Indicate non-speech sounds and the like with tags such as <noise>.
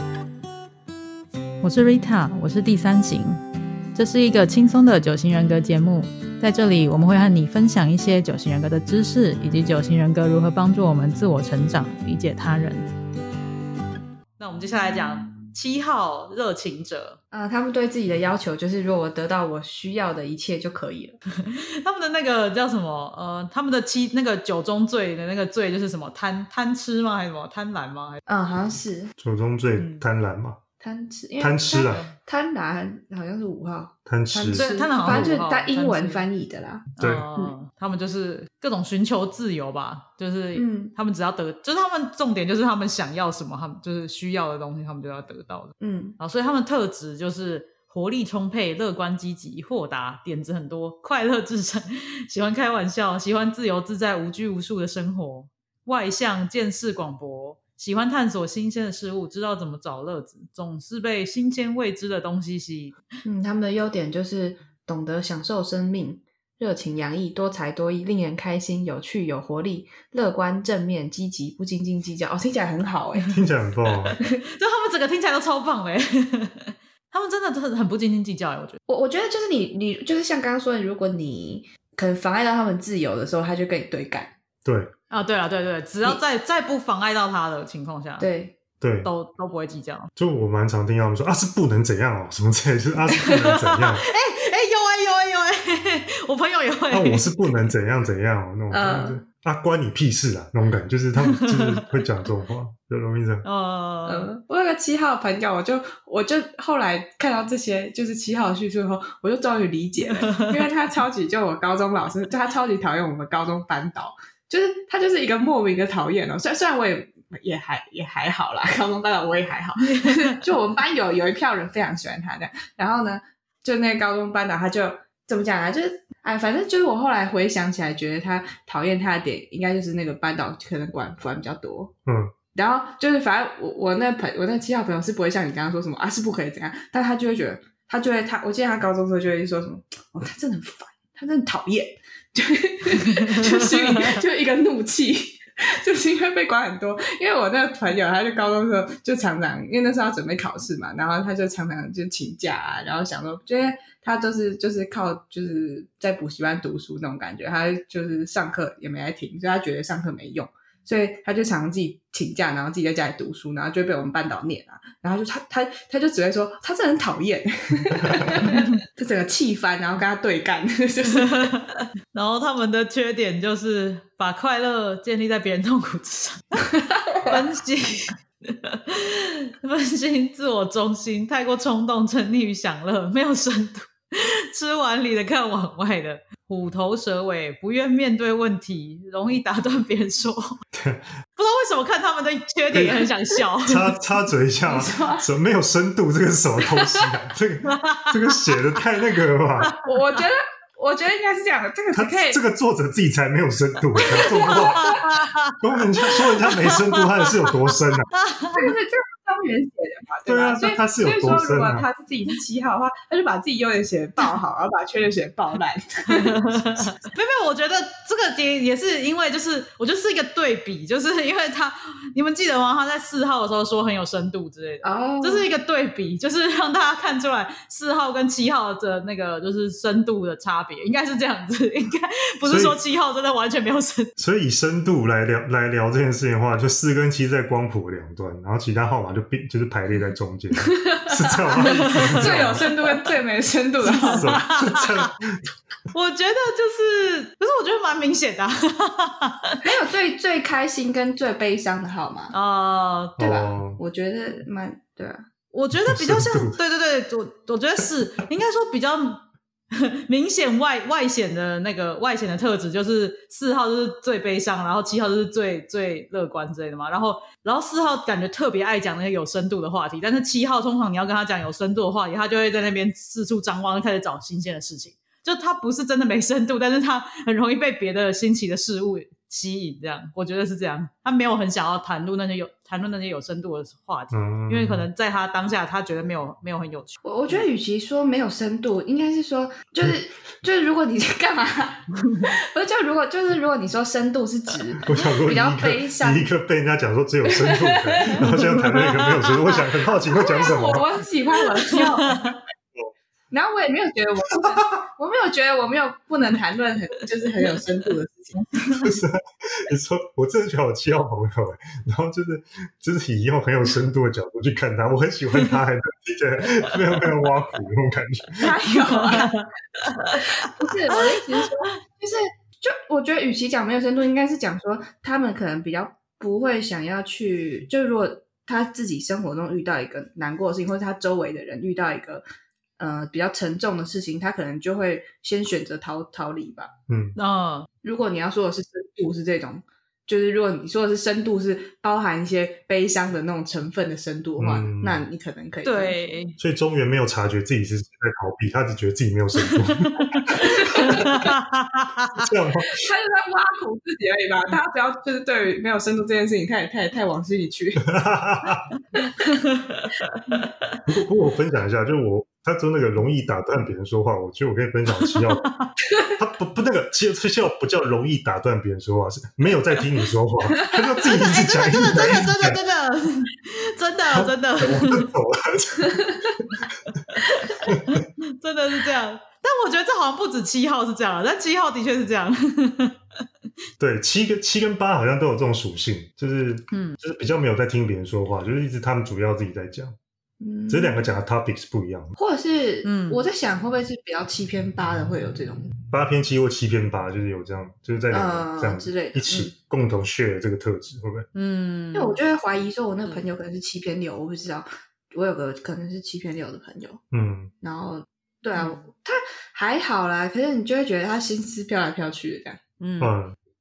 我是 Rita，我是第三型。这是一个轻松的九型人格节目，在这里我们会和你分享一些九型人格的知识，以及九型人格如何帮助我们自我成长、理解他人。那我们接下来讲七号热情者，啊、他们对自己的要求就是，如果我得到我需要的一切就可以了。 <laughs> 他们的那个叫什么？呃，他们的七那个九宗罪的那个罪就是什么？贪贪吃吗？还是什么贪婪吗？还是嗯，好像是九宗罪嗯贪婪嘛，贪吃，因为贪吃啊，贪婪好像是五号，贪贪吃吃，对贪婪好像反正就是五号它英文贪吃翻译的啦。对呃他们就是各种寻求自由吧，就是嗯他们只要得，就是他们重点就是他们想要什么，他们就是需要的东西，他们就要得到的嗯，啊。所以他们特质就是活力充沛、乐观积极、豁达、点子很多、快乐至上，喜欢开玩笑，喜欢自由自在、无拘无束的生活，外向、见识广博，喜欢探索新鲜的事物，知道怎么找乐子，总是被新鲜未知的东西吸引。嗯，他们的优点就是懂得享受生命，热情洋溢，多才多艺，令人开心，有趣有活力，乐观正面积极，不斤斤计较。哦，听起来很好 <laughs> 哎、听起来很 <laughs> 棒啊。就他们整个听起来都超棒嘞， <laughs> 他们真的很很不斤斤计较哎，我觉得。我我觉得就是你你就是像刚刚说的，如果你可能妨碍到他们自由的时候，他就跟你对干。对啊，对了，对对，只要你在在不妨碍到他的情况下，，对，对，都都不会计较。哎就我蛮常听到他们说啊是不能怎样哦， <laughs> 什么之类的，就是啊是不能 <laughs> 怎样，哎，有哎有哎有哎， <laughs> 我朋友也会，啊哦我是不能怎样怎样哦那种嗯感觉，啊关你屁事啊那种感觉，就 <laughs> 是他们就是会讲这种话，就容易这样。呃，嗯，我有个七号朋友，我就我就后来看到这些就是七号的叙述后，我就终于理解了， <laughs> 因为他超级就我高中老师，就他超级讨厌我们高中班导，就是他就是一个莫名的讨厌哦。虽然虽然我也也还也还好啦，高中班导我也还好，就我们班有有一票人非常喜欢他这样，然后呢，就那个高中班导他就怎么讲啊，就是。哎，反正就是我后来回想起来，觉得他讨厌他的点，应该就是那个班导可能管管比较多，嗯，然后就是，反正我我那朋我那七号朋友是不会像你刚刚说什么啊是不可以怎样，但他就会觉得他就会他，我记得他高中时候就会说什么，哦他真的很烦，他真的讨厌，就就心里就一个怒气，就是因为被管很多。因为我那个朋友，他就高中时候就常常，因为那时候要准备考试嘛，然后他就常常就请假啊，然后想说，因为他都是就是靠就是在补习班读书那种感觉，他就是上课也没来听，所以他觉得上课没用。所以他就常常自己请假，然后自己在家里读书，然后就会被我们班导念啊，然后就他他他就只会说他真的很讨厌， <laughs> 就整个气翻，然后跟他对干， <laughs> 就是然后他们的缺点就是把快乐建立在别人痛苦之上，分心。 <laughs> 分心、自我中心、太过冲动、沉溺于享乐、没有深度、吃碗里的看碗外的、虎头蛇尾、不愿面对问题、容易打断别人说话。不知道为什么看他们的缺点也很想笑。插插嘴一下你说啊，什么没有深度，这个是什么东西啊？ <laughs> 这个这个写的太那个了吧？我我觉得我觉得应该是这样的，这个他是可以这个作者自己才没有深度，讲这种 <laughs> 话，跟人家说人家没深度，他也是有多深啊？这个是这个是张元写的嘛，对吧？啊所以那他是有所以说，多深如果啊他是自己是七号的话，他就把自己优点写得爆好，然后把缺点写得爆烂。 <laughs> 没有，没有，我觉得这个也也是因为，就是我觉得是一个对比，就是因为他，你们记得吗？他在四号的时候说很有深度之类 <laughs> 的，哦这是一个对比， <laughs> 就是让大家看出来四号跟七号的那个就是深度的差别，应该是这样子， <laughs> 应该不是说所以七号真的完全没有深度。所以以深度来聊来聊这件事情的话，就四跟七在光谱的两端，然后其他号码就并就是排列在中间，是这样吗？是这最有样吗深度跟最没深度的好是吗就这样，我觉得就是，可是我觉得蛮明显的啊、 <laughs> 没有最最开心跟最悲伤的好吗？呃 <laughs> 对吧？啊哦我觉得蛮对啊，我觉得比较像深度，对对对，我我觉得是应该说比较 <laughs> 明显外外显的那个外显的特质，就是四号就是最悲伤，然后七号就是最最乐观之类的嘛。然后然后四号感觉特别爱讲那些有深度的话题，但是七号通常你要跟他讲有深度的话题，他就会在那边四处张望，开始找新鲜的事情。就他不是真的没深度，但是他很容易被别的新奇的事物吸引，这样我觉得是这样。他没有很想要谈论那些有谈论那些有深度的话题，嗯，因为可能在他当下他觉得没有没有很有趣。我我觉得，与其说没有深度，应该是说， <laughs> 就是就是，如果你在干嘛， <laughs> 不是就如果就是如果你说深度是指我想说比较你一个悲伤你一个被人家讲说只有深度的，然后现在谈论一个没有深度，我想很好奇会讲什啊 <laughs> 我么。我很喜欢我的 <laughs> 笑，然后我也没有觉得我我没有觉得我没有不能谈论很就是很有深度的事情，你说我真的觉得我七号朋友欸，然后就是就是以用很有深度的角度去看他，我很喜欢他，还是觉得没有没有挖苦那种感 <laughs> 觉。哪有啊？不是我的意思是说，就是就我觉得，与其讲没有深度，应该是讲说他们可能比较不会想要去，就如果他自己生活中遇到一个难过的事情，或者他周围的人遇到一个呃比较沉重的事情，他可能就会先选择逃逃离吧。嗯，嗯，如果你要说的是深度是这种，就是如果你说的是深度是包含一些悲伤的那种成分的深度的话，嗯那你可能可以这样说。对，所以中原没有察觉自己是在逃避，他只觉得自己没有深 <laughs> 度，这样吗？他就在挖苦自己而已吧，大家不要就是对于没有深度这件事情太太太往心里去。不过，不过我分享一下，就是我他真的那个容易打断别人说话，我觉得我可以分享 <laughs> 七号，他不不那个七七号不叫容易打断别人说话，是没有在听你说话，他就自己一直 <laughs> 哎，讲，真的，真一直的，讲真的，真的，真的，真的，真的， <laughs> 我就走了。真的是这样。但我觉得这好像不止七号是这样，啊但七号的确是这样。 <laughs> 对，七跟七跟八好像都有这种属性，就是嗯，就是比较没有在听别人说话，就是一直他们主要自己在讲，嗯只是两个讲的 topics 不一样。或者是嗯我在想会不会是比较七偏八的会有这种，八偏七或七偏八，就是有这样，就是嗯在两个嗯这样之类的一起共同 share 这个特质，会不会？嗯因为我就会怀疑说，我那个朋友可能是七偏六，我不知道，我有个可能是七偏六的朋友，嗯，然后对啊，嗯他还好啦，可是你就会觉得他心思飘来飘去的这样。嗯嗯，